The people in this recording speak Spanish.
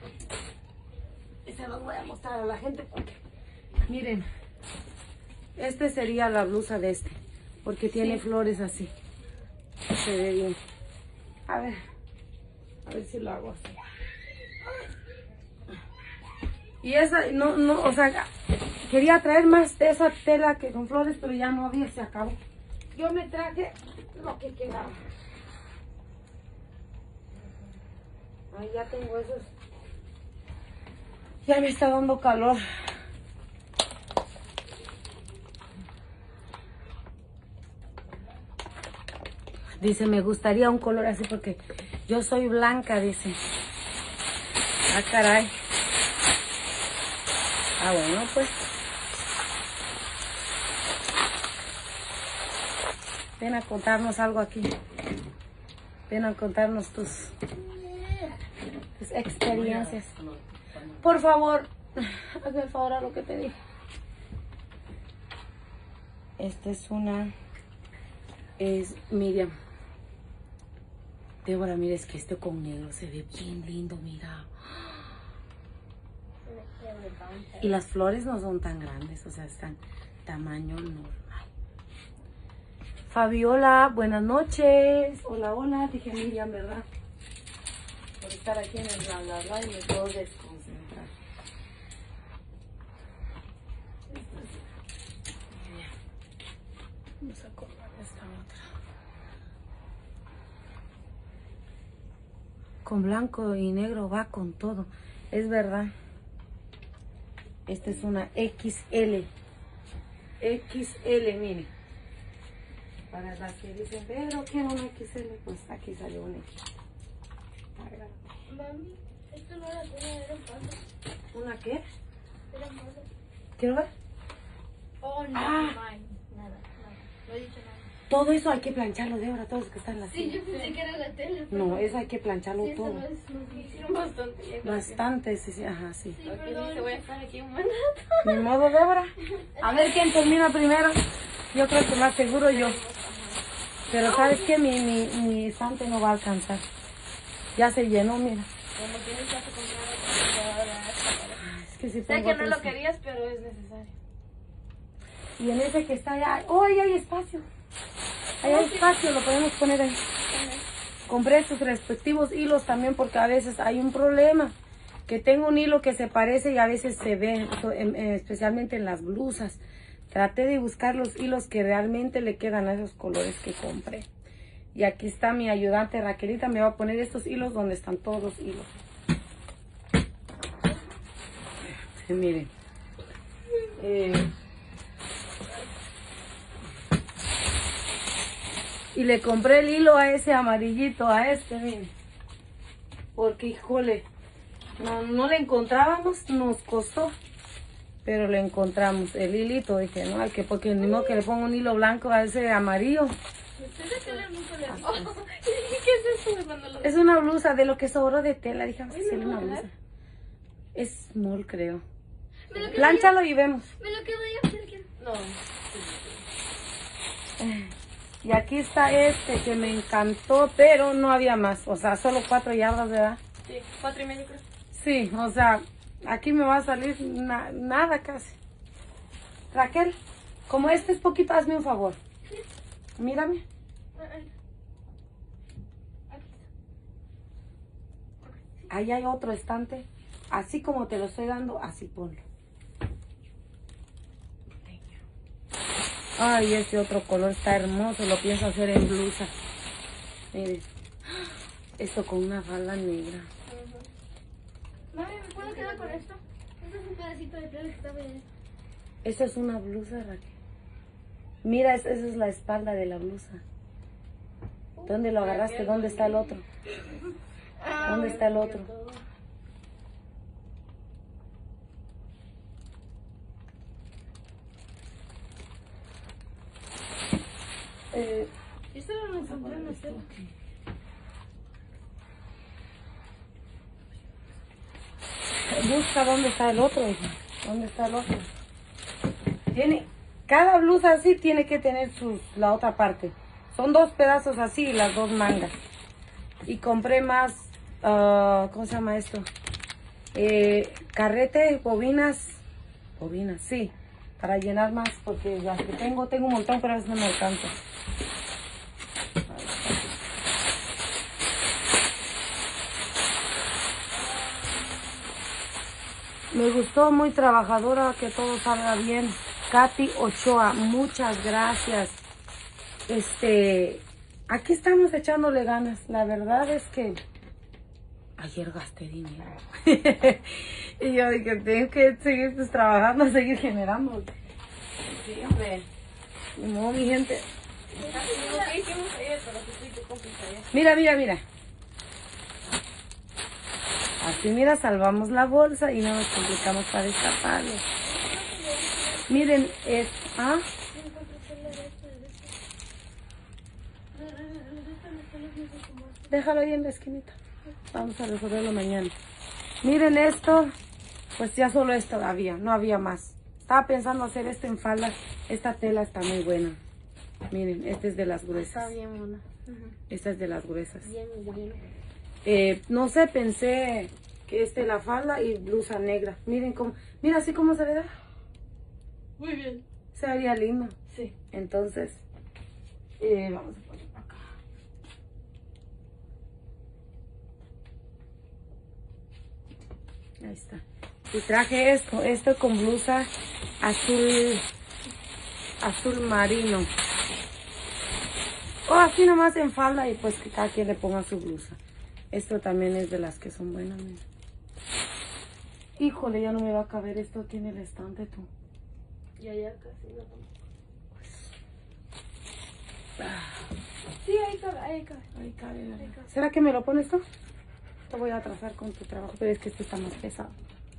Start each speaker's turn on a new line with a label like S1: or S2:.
S1: y se los voy a mostrar a la gente porque, miren, este sería la blusa de este, porque tiene flores así. Se ve bien. A ver, a ver si lo hago así. Y esa, no, no, o sea, quería traer más de esa tela que con flores, pero ya no había, se acabó. Yo me traje lo que quedaba. Ay, ya tengo esos. Ya me está dando calor. Dice, me gustaría un color así porque yo soy blanca, dice. Ah, caray. Ah, bueno, pues. Ven a contarnos algo aquí. Ven a contarnos tus, experiencias. Por favor, hazme el favor a lo que te dije. Esta es una. Es Miriam. Débora, mira, es que este con negro se ve bien lindo, mira. Y las flores no son tan grandes, o sea, están tamaño normal. Fabiola, buenas noches. Hola, hola, dije Miriam, ¿verdad? Estar aquí en el bla bla bla y me puedo desconcentrar. Vamos a cortar esta otra. Con blanco y negro va con todo. Es verdad. Esta es una XL. XL, mire. Para las que dicen, pero quiero una XL, pues aquí salió una XL.
S2: Mami, esto no era tuya, era un paso.
S1: ¿Una qué?
S2: Era un paso.
S1: Quiero ver.
S2: Oh, no,
S1: Ah.
S2: mine. Nada, nada. No he dicho nada.
S1: Todo eso hay que plancharlo de ahora, todos los que están en la
S2: Sí, yo pensé que era la tele. pero
S1: No, eso hay que plancharlo
S2: sí,
S1: todo.
S2: no es no es-
S3: Hicieron bastante bien.
S1: Bastante, sí, sí, ajá, sí.
S2: Sí, perdón.
S3: dice, voy a estar aquí un momento.
S1: Ni modo, Débora. A ver quién termina primero. Yo creo que más seguro yo. Pero ¿sabes qué? Mi, mi, mi estante no va a alcanzar. Ya se llenó, mira.
S3: Como tienes ya que.
S1: Es que si
S3: Sé que no lo querías, pero es necesario.
S1: Y en ese que está allá, ¡oh, ahí hay espacio! Ahí hay espacio, lo podemos poner ahí. Compré sus respectivos hilos también porque a veces hay un problema. Que tengo un hilo que se parece y a veces se ve, especialmente en las blusas. Traté de buscar los hilos que realmente le quedan a esos colores que compré. Y aquí está mi ayudante Raquelita, me va a poner estos hilos donde están todos los hilos. Miren. Eh, Y le compré el hilo a ese amarillito, a este, miren. Porque, híjole, no, no le encontrábamos, nos costó. Pero le encontramos el hilito, dije, no, hay que, porque ni modo que le ponga un hilo blanco a ese amarillo.
S3: Oh, dije, ¿qué es
S1: una blusa de lo que sobró de tela, dijimos que hacerle una blusa. Es small, creo.
S2: Me lo quedo
S1: Plánchalo y vemos.
S2: Me lo quedo yo.
S3: No.
S1: Y aquí está este que me encantó, pero no había más. O sea, solo cuatro yardas, ¿verdad?
S3: Sí, cuatro y medio creo.
S1: Sí, o sea, aquí me va a salir na- nada casi. Raquel, como este es poquito, hazme un favor. Mírame. Ahí hay otro estante. Así como te lo estoy dando, así ponlo. Ay, este otro color está hermoso. Lo pienso hacer en blusa. Miren. Esto con una falda negra.
S2: Mami, ¿me puedo quedar con esto? Este es un pedacito de piel que está bien.
S1: Esta es una blusa, Raquel. Mira, es- esa es la espalda de la blusa. ¿Dónde lo agarraste? ¿Dónde está el otro? ¿Dónde está el otro? Eh,
S2: Esto no lo encontré en la tele.
S1: busca dónde está el otro, hija. ¿Dónde está el otro? Tiene, cada blusa así tiene que tener sus, la otra parte. Son dos pedazos así las dos mangas. Y compré más, ah, ¿cómo se llama esto? Eh, carrete, bobinas, bobinas, sí, para llenar más, porque las que tengo, tengo un montón, pero a veces no me alcanza. Me gustó, muy trabajadora, que todo salga bien. Katy Ochoa, muchas gracias. Este, aquí estamos echándole ganas. La verdad es que ayer gasté dinero. y yo dije, tengo que seguir pues, trabajando, seguir generando. Sí, hombre. No, mi gente. Mira, mira, mira. Así, mira, salvamos la bolsa y no nos complicamos para destaparlo. Miren, es... ¿Ah? Déjalo ahí en la esquinita. Vamos a resolverlo mañana. Miren esto. Pues ya solo esto había, no había más. Estaba pensando hacer esto en falda. Esta tela está muy buena. Miren, esta es de las gruesas.
S3: Está bien, mona.
S1: Esta es de las gruesas.
S3: Bien, bien.
S1: Eh, no sé, pensé que este la falda y blusa negra. Miren cómo, mira así como se ve.
S3: Muy bien.
S1: Se vería lindo.
S3: Sí.
S1: Entonces, eh, vamos a poner acá. Ahí está. Y traje esto, esto con blusa azul, azul marino. O así nomás en falda y pues que cada quien le ponga su blusa. Esto también es de las que son buenas. mira. Híjole, ya no me va a caber esto aquí en el estante tú.
S3: Y allá casi no.
S2: Sí, ahí cabe, ahí cabe.
S1: Ahí cabe, ¿verdad? ¿Será que me lo pones tú? Te voy a atrasar con tu trabajo, pero es que este está más pesado.